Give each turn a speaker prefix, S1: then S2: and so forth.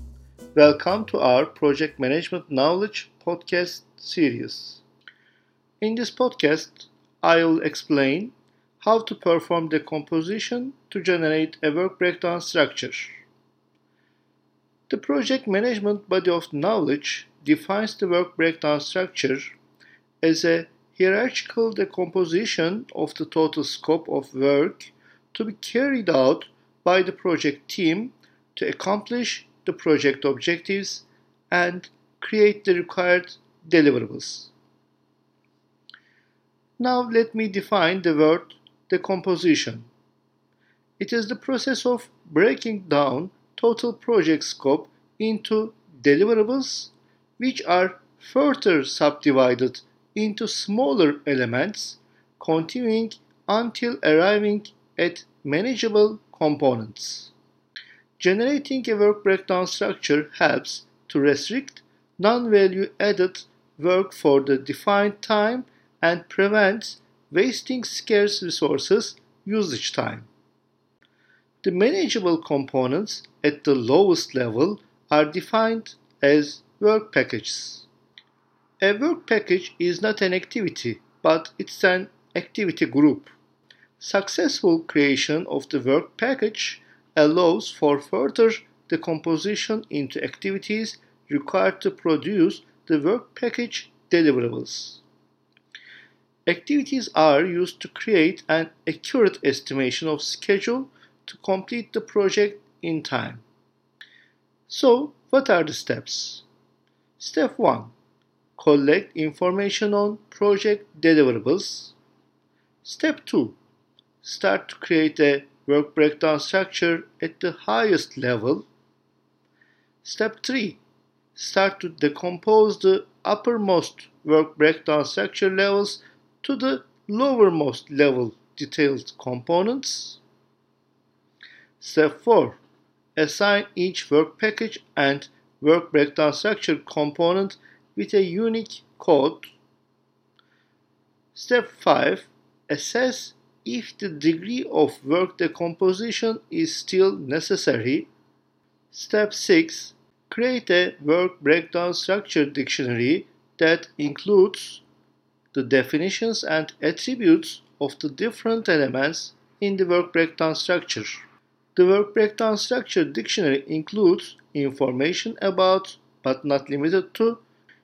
S1: Welcome to our Project Management Knowledge podcast series. In this podcast, I will explain how to perform decomposition to generate a work breakdown structure. The project management body of knowledge defines the work breakdown structure as a hierarchical decomposition of the total scope of work to be carried out by the project team to accomplish the project objectives and create the required deliverables. Now let me define the word decomposition. It is the process of breaking down total project scope into deliverables which are further subdivided into smaller elements continuing until arriving at manageable components. Generating a work breakdown structure helps to restrict non-value added work for the defined time and prevents wasting scarce resources usage time. The manageable components at the lowest level are defined as work packages. A work package is not an activity, but it's an activity group. Successful creation of the work package allows for further decomposition into activities required to produce the work package deliverables. Activities are used to create an accurate estimation of schedule to complete the project in time. So, what are the steps? Step 1 Collect information on project deliverables. Step 2 Start to create a work breakdown structure at the highest level. Step 3 Start to decompose the uppermost work breakdown structure levels to the lowermost level detailed components. Step 4. Assign each work package and work breakdown structure component with a unique code. Step 5. Assess if the degree of work decomposition is still necessary. Step 6. Create a work breakdown structure dictionary that includes the definitions and attributes of the different elements in the work breakdown structure. The work breakdown structure dictionary includes information about, but not limited to,